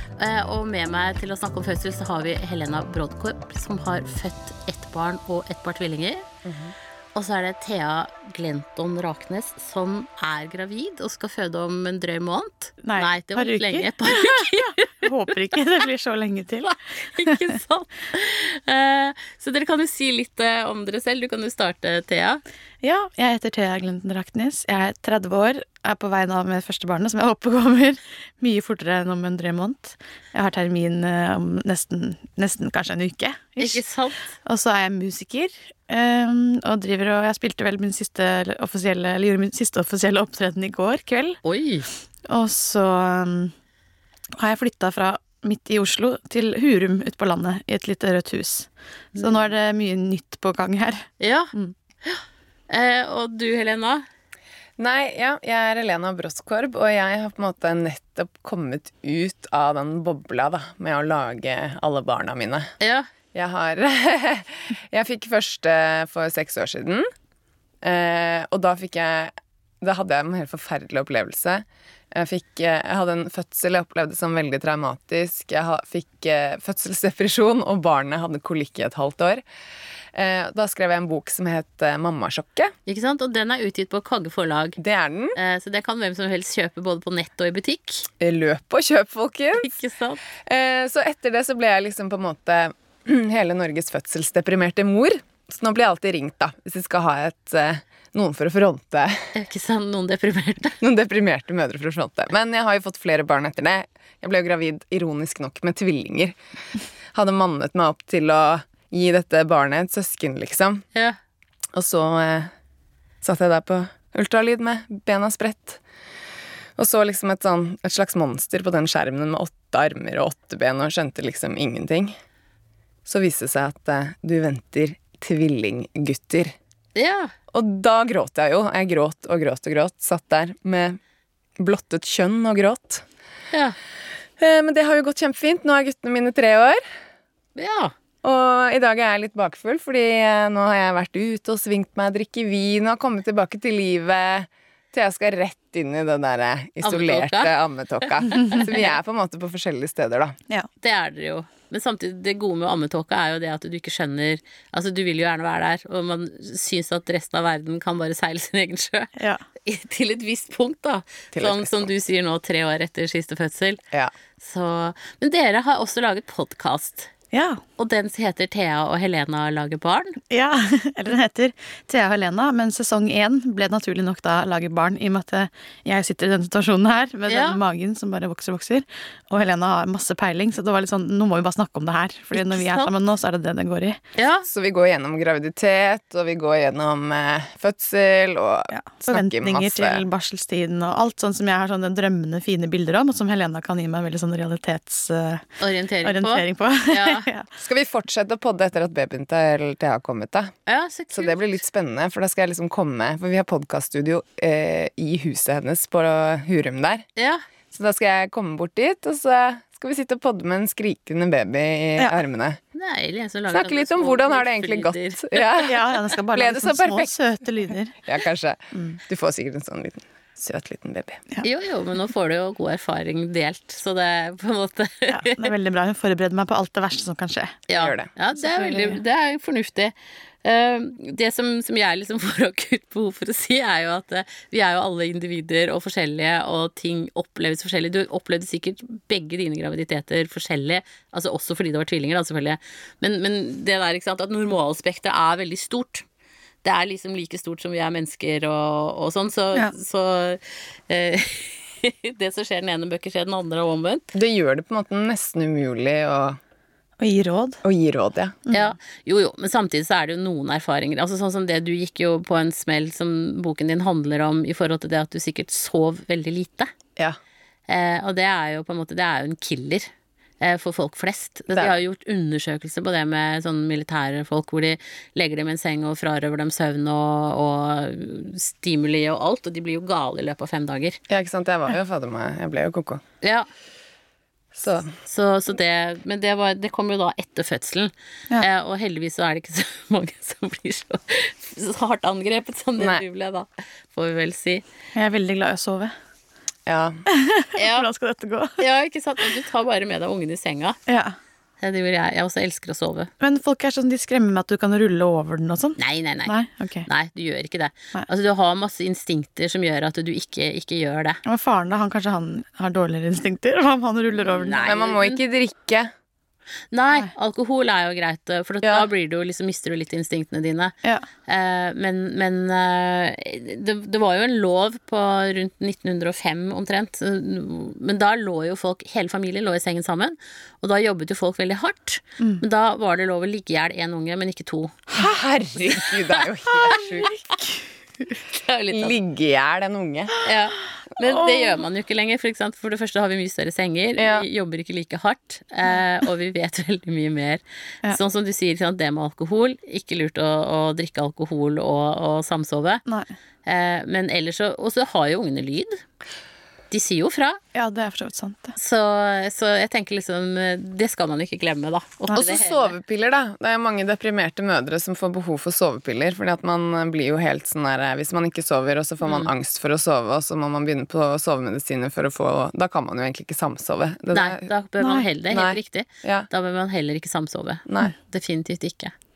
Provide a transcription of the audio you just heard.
Eh, Og med meg til å snakke om fødsel så har vi Helena Brodkorp, som har født ett barn og ett par tvillinger. Mhm. Og så er det Thea Glenton Raknes, som er gravid og skal føde om en drøy måned. Nei, det var par litt uker. lenge. Et par uker. Jeg håper ikke det blir så lenge til. Ikke sant? Eh, Så dere kan jo si litt eh, om dere selv. Du kan jo starte, Thea. Ja, jeg heter Thea Glenton Raknes. Jeg er 30 år, er på vei da med første barnet, som jeg håper kommer mye fortere enn om en drøy måned. Jeg har termin eh, om nesten, nesten kanskje en uke. ish. Ikke sant? Og så er jeg musiker, eh, og driver og Jeg spilte vel min siste offisielle, eller gjorde min siste offisielle opptreden i går kveld. Oi. Og så um, har jeg flytta fra midt i Oslo til Hurum ute på landet, i et lite rødt hus. Så nå er det mye nytt på gang her. Ja. Mm. Eh, og du, Helena? Nei, ja, jeg er Elena Broskorb, og jeg har på en måte nettopp kommet ut av den bobla da, med å lage alle barna mine. Ja. Jeg har Jeg fikk første for seks år siden, eh, og da fikk jeg Da hadde jeg en helt forferdelig opplevelse. Jeg, fikk, eh, jeg hadde en fødsel jeg opplevde som veldig traumatisk. Jeg ha- fikk eh, fødselsdepresjon, og barnet hadde kolikk i et halvt år. Eh, da skrev jeg en bok som het eh, 'Mammasjokket'. Ikke sant? Og den er utgitt på Kagge forlag. Det er den. Eh, Så det kan hvem som helst kjøpe både på nett og i butikk. Løp og kjøp, folkens! Ikke sant? Eh, Så etter det så ble jeg liksom på en måte hele Norges fødselsdeprimerte mor. Så nå blir jeg alltid ringt, da, hvis jeg skal ha et, eh, noen for å fronte Ikke sant? Noen deprimerte. noen deprimerte mødre for å fronte. Men jeg har jo fått flere barn etter det. Jeg ble jo gravid, ironisk nok, med tvillinger. Hadde mannet meg opp til å gi dette barnet et søsken, liksom. Ja. Og så eh, satt jeg der på ultralyd med bena spredt. Og så liksom et, sånn, et slags monster på den skjermen med åtte armer og åtte ben og skjønte liksom ingenting. Så viste det seg at eh, du venter tvillinggutter. ja. Og da gråt jeg jo. Jeg gråt og gråt og gråt. Satt der med blottet kjønn og gråt. Ja. Eh, Men det har jo gått kjempefint. Nå er guttene mine tre år. Ja. Og i dag er jeg litt bakfull, fordi eh, nå har jeg vært ute og svingt meg, drikke vin og kommet tilbake til livet. Til jeg skal rett inn i det der eh, isolerte ammetåka. Så vi er på en måte på forskjellige steder, da. Det er dere jo. Men samtidig, det gode med ammetåka er jo det at du ikke skjønner Altså, du vil jo gjerne være der, og man syns at resten av verden kan bare seile sin egen sjø. Ja. I- Til et visst punkt, da. Til et Sånn visst som du sier nå, tre år etter siste fødsel. Ja. Så Men dere har også laget podkast. ja. Og den heter Thea og Helena lager barn. ja. Eller den heter Thea og Helena, men sesong én ble naturlig nok da Lage barn, i og med at jeg sitter i den situasjonen her, med Ja. den magen som bare vokser og vokser. Og Helena har masse peiling, så det var litt sånn nå må vi bare snakke om det her. Fordi når vi er sant? sammen nå, så er det det det går i. Ja. Så vi går gjennom graviditet, og vi går gjennom eh, fødsel, og Ja, snakker Forventninger masse. til barselstiden og alt sånn som jeg har sånne drømmende fine bilder om, og som Helena kan gi meg en veldig sånn realitetsorientering Orientering, på. Ja. Ja. Skal vi fortsette å podde etter at babyen til Thea har kommet, da? på. Ja, så kult. Så det blir litt spennende, for da skal jeg liksom komme For vi har podkaststudio eh, i huset hennes på Hurum der. Ja. Så da skal jeg komme bort dit, og så skal vi sitte og podde med en skrikende baby i Ja. armene. Deilig. en som lager Snakke sånne litt om små hvordan har det egentlig ordflyder. gått. Ja, Ja, ja, den skal bare Ble lage det sånne så små, perfekt? søte lyder. ja kanskje. Du får sikkert en sånn liten søt liten baby. Jo, jo, men nå får du jo god erfaring delt, så det er på en måte Ja, det er veldig bra. Hun forbereder meg på alt det verste som kan skje. Ja, Gjør det. ja det, er veldig, det er fornuftig. Eh, Det som, som jeg liksom får akutt behov for å si, er jo at eh, vi er jo alle individer og forskjellige, og ting oppleves forskjellig. Du opplevde sikkert begge dine graviditeter forskjellig, altså også fordi det var tvillinger, da, selvfølgelig. Men, men det der, ikke sant, at normalspekteret er veldig stort. Det er liksom like stort som vi er mennesker og, og sånn, så, Ja. så eh, Det som skjer den ene bøker, skjer den andre, og omvendt. Det gjør det på en måte nesten umulig å, Og gi råd. å gi råd, ja. Ja, jo jo, men samtidig så er det jo noen erfaringer. Altså Sånn som det, du gikk jo på en smell som boken din handler om i forhold til det at du sikkert sov veldig lite. ja. Eh, og det er jo på en måte, det er jo en killer eh, for folk flest. De Det er- har jo gjort undersøkelser på det med sånne militære folk, hvor de legger dem i en seng og frarøver dem søvn og, og stimuli og alt, og de blir jo gale i løpet av fem dager. Ja, ikke sant. Jeg var jo fader meg Jeg ble jo ko-ko. Ja, Så Så, så det, men det, var, det kom jo da etter fødselen. Ja. Eh, og heldigvis så er det ikke så mange som blir så, så hardt angrepet som det Nei. du ble, da. Får vi vel si. Jeg er veldig glad i å sove. ja. Ja, Hvordan skal dette gå? ja ikke sant. Du tar bare med deg ungen i senga. Ja. Det gjør jeg. Jeg også elsker å sove. Men folk er sånn, de skremmer med at du kan rulle over den og sånn. Nei, nei, nei. Nei? Ok. Nei, du gjør ikke det. Nei. Altså, du har masse instinkter som gjør at du ikke, ikke gjør det. Men faren da, han kanskje han har dårligere instinkter? Hva om han ruller over den? Nei. Men man må ikke drikke. Nei, alkohol er jo greit, eh, for Ja. da blir du, jo liksom, mister du litt instinktene dine. Ja. Eh, men men eh, det, det var jo en lov på rundt 1905 omtrent. eh, Men da lå jo folk, hele familien lå i sengen sammen. Og da jobbet jo folk veldig hardt. Men da var det lov å ligge i hjel én unge, men ikke to. Herregud, det er jo helt sjukt. Ligge i hjel en unge. Ja. Men det gjør man jo ikke lenger. For, ikke sant? for det første har vi mye større senger, Ja. vi jobber ikke like hardt, eh, og vi vet veldig mye mer. Ja. Sånn som du sier, ikke sant? det med alkohol. Ikke lurt å, å drikke alkohol og, og samsove. Nei. Eh, men ellers så Og så har jo ungene lyd. De sier jo fra. Ja, det er for så vidt sant. det. Så, så jeg tenker liksom eh, Det skal man ikke glemme, da. Oppi Og det så hele. sovepiller, da. Det er mange deprimerte mødre som får behov for sovepiller. Fordi at man eh, blir jo helt sånn der eh, Hvis man ikke sover, og så får man angst for å sove, og så må man begynne på sovemedisiner for å få Da kan man jo egentlig ikke samsove. Det Nei, der- da bør man Nei. heller, det er Nei. helt riktig. Ja. Da bør man heller ikke samsove. Nei. Mm. Definitivt ikke.